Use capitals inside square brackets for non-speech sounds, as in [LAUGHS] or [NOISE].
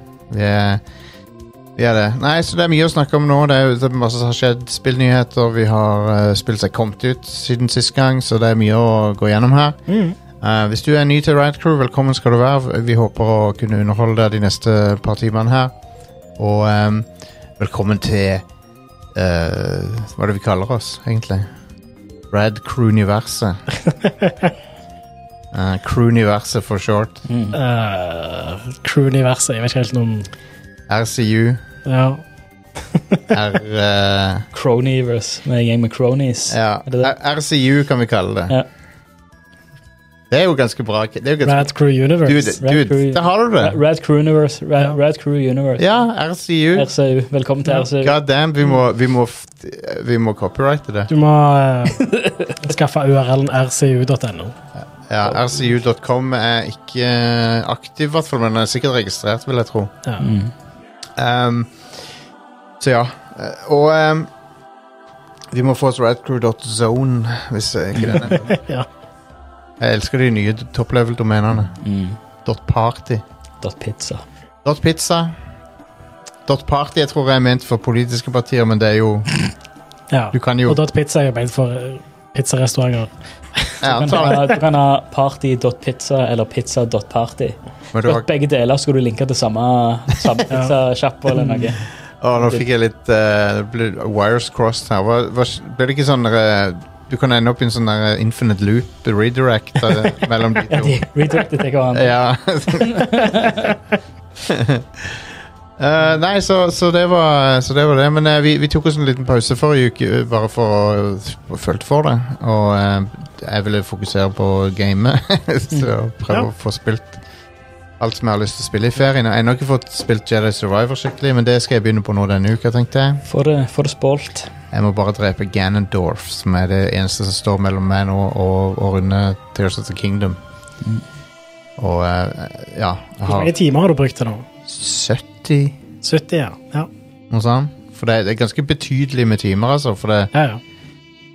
Vi er, vi er det. Nei, så det er mye å snakke om nå. Det er, det er masse som har skjedd. Spillnyheter. Vi har uh, spill som er kommet ut siden sist gang, så det er mye å gå gjennom her. Eh, hvis du er ny til Ride Crew, velkommen skal du være. Vi håper å kunne underholde deg de neste par timene her. Og ehm, velkommen til eh, Hva er det vi kaller oss, egentlig? Rad [LAUGHS] Crew-universet. Eh, Crew-universet for short. mm. Uh, Crew-universet. Jeg vet ikke helt noen RCU. ja. R, eh, Cronyverse med en gjeng med cronies. ja. Er det det? R- RCU kan vi kalle det. Ja. Det er jo ganske bra. Det er jo ganske Rad Crew Dude, Universe. Rad dude, Crew- der har du Ra- det! Rad Crew Universe. Ra Rad Crew Universe. Ja, RCU. RCU. Velkommen til RCU. God damn, vi må, vi må, f- vi må copyrighte det. Du må [LAUGHS] eh, skaffe URL-en rcu.no. Ja, RCU.com er ikke eh, aktiv, i hvert fall, men den er sikkert registrert, vil jeg tro. Ja. Mm. Ehm, så ja. eh, Og ehm, vi må få oss radcrew.zone, hvis jeg ikke den [LAUGHS] er [LAUGHS] Ja. Jeg elsker de nye top level-domenene. Mm. Dot .party. Dot pizza. Dot .pizza. Dot .party jeg tror jeg er ment for politiske partier, men det er jo ja. Du kan jo Og Dot Pizza er jo beint for eh, pizzarestauranter. Jeg Du kan antar det, ha, du kan ha party.pizza eller pizza.party. men du har Godt Begge deler skal du linke til samme, samme pizzasjappe eller noe. Å, nå fikk jeg litt eh, ble, Wires crossed her. Hva, hva, ble det ikke sånn der, eh, Du kan ende opp i en sånn der eh, infinite loop redirect eh, mellom [LAUGHS] de to. Redirected til hverandre. Ja. [LAUGHS] Eh, nei, så, så, det var, så det var det. Men eh, vi, vi tok oss en liten pause forrige uke eh, bare for å uh, følge for det. Og eh, jeg ville fokusere på gamet. [LAUGHS] så prøve Ja. å få spilt alt som jeg har lyst til å spille i ferien. Jeg har ennå ikke fått spilt Jedi Survivor skikkelig, men det skal jeg begynne på nå denne uka. tenkte jeg Få det, få det spålt. jeg må bare drepe Ganondorf, som er det eneste som står mellom meg nå og å runde Tears of the Kingdom. Mm. Og eh, ja jeg Hvor har mange timer har du brukt til nå? 70, 70, ja. Ja, noe sånt. For det, det er ganske betydelig med timer, altså. For det, ja. ja.